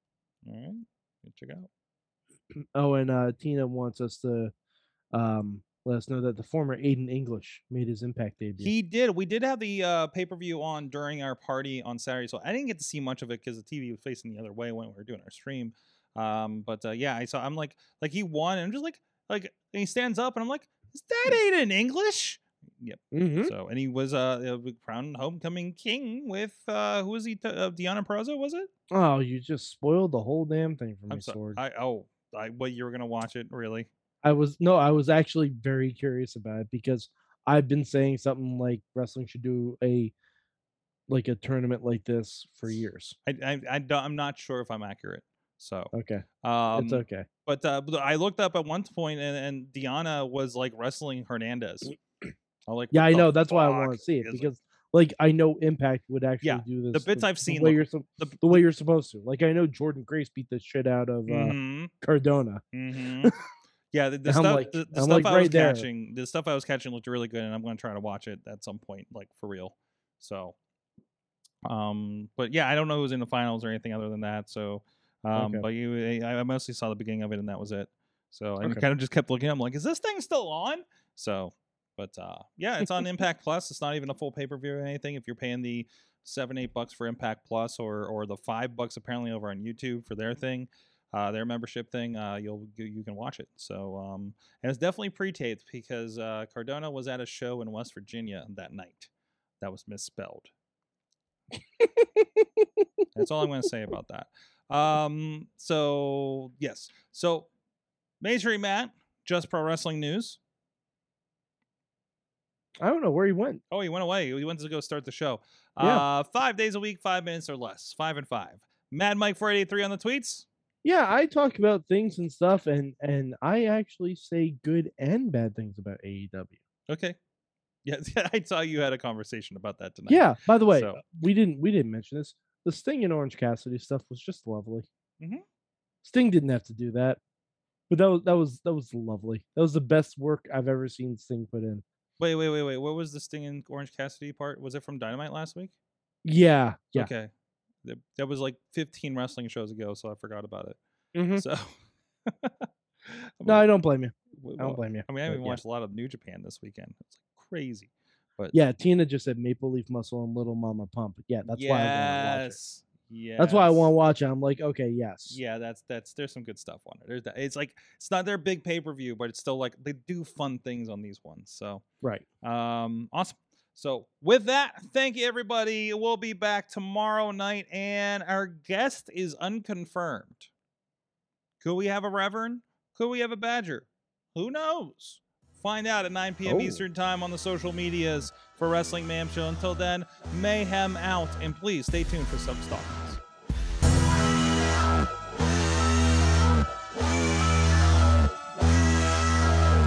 All right. Good check out. Oh, and uh, Tina wants us to um, let us know that the former Aiden English made his impact debut. He did. We did have the uh, pay per view on during our party on Saturday, so I didn't get to see much of it because the TV was facing the other way when we were doing our stream. Um, but uh, yeah, I saw. I'm like, like he won, and I'm just like, like and he stands up, and I'm like, is that ain't in English? Mhm. So, and he was uh, uh crowned homecoming king with uh, who was he? T- uh, Deanna Perrazzo, was it? Oh, you just spoiled the whole damn thing for me, I'm sorry. Sword. I, I oh, I what you were gonna watch it really? was no, I was actually very curious about it because I've been saying something like wrestling should do a like a tournament like this for years. I I, I don't, I'm not sure if I'm accurate. So, Okay, um, it's okay. But uh, but I looked up at one point, and, and Deanna was like wrestling Hernandez. I like. Yeah, what I the know. That's why I want fuck to see it is- because, like, I know Impact would actually Yeah, do this. bits I've seen the way look- you're sup- the- the way you're supposed to. Like, I know Jordan Grace beat the shit out of uh, Mhm, Cardona. mhm. Yeah, the, the I'm stuff, like- the, the I'm stuff like I was right there. catching, the stuff I was catching looked really good, and I'm going to try to watch it at some point, like for real. So, um, but yeah, I don't know who was in the finals or anything other than that. So, um, Okay. but you, eh, I I mostly saw the beginning of it, and that was it. So I Okay. kind of just kept looking. I'm like, is this thing still on? So, but uh, yeah, it's on Impact Plus. It's not even a full pay per view or anything. If you're paying the seven eight bucks for Impact Plus or or the five bucks apparently over on YouTube for Mm-hmm. their thing, uh, their membership thing, uh, you'll you- you can watch it. So um, and it's definitely pre taped because uh, Cardona was at a show in West Virginia that night. That was misspelled. That's all I'm going to say about that. Um, so yes, so Majory Matt, just pro wrestling news. I don't know where he went. Oh, he went away. He went to go start the show. Yeah. Uh, five days a week, five minutes or less. Five and five. Mad Mike four eighty three on the tweets. Yeah, I talk about things and stuff, and and I actually say good and bad things about E AEW. Okay. Yes, I saw you had a conversation about that tonight. Yeah. By the way, So- we didn't we didn't mention this. The Sting and Orange Cassidy stuff was just lovely. Mhm. Sting didn't have to do that, but that was that was that was lovely. That was the best work I've ever seen Sting put in. Wait, wait, wait, wait. What was the Sting and Orange Cassidy part? Was it from Dynamite last week? Yeah. Yeah. Okay. That, that was like 15 wrestling shows ago, so I forgot about it. Mhm. So. I No, I don't blame you. mean, I don't blame you. I mean, I but even yeah. watched a lot of New Japan this weekend. It's like crazy. But Yeah, Tina just said Maple Leaf Muscle and Little Mama Pump. Yeah, that's why I want to watch it. yes, yes. That's why I want to watch it. I'm like, okay, yes. Yeah, that's that's there's some good stuff on it. There's that. It's like it's not their big pay per view, but it's still like they do fun things on these ones. So Right. um, awesome. So with that, thank you everybody. We'll be back tomorrow night, and our guest is unconfirmed. Could we have a reverend? Could we have a badger? Who knows? Find out at 9 p.m. Oh. Eastern Time on the social medias for Wrestling Mayhem Show. Until then, mayhem out, and please stay tuned for some stalkers.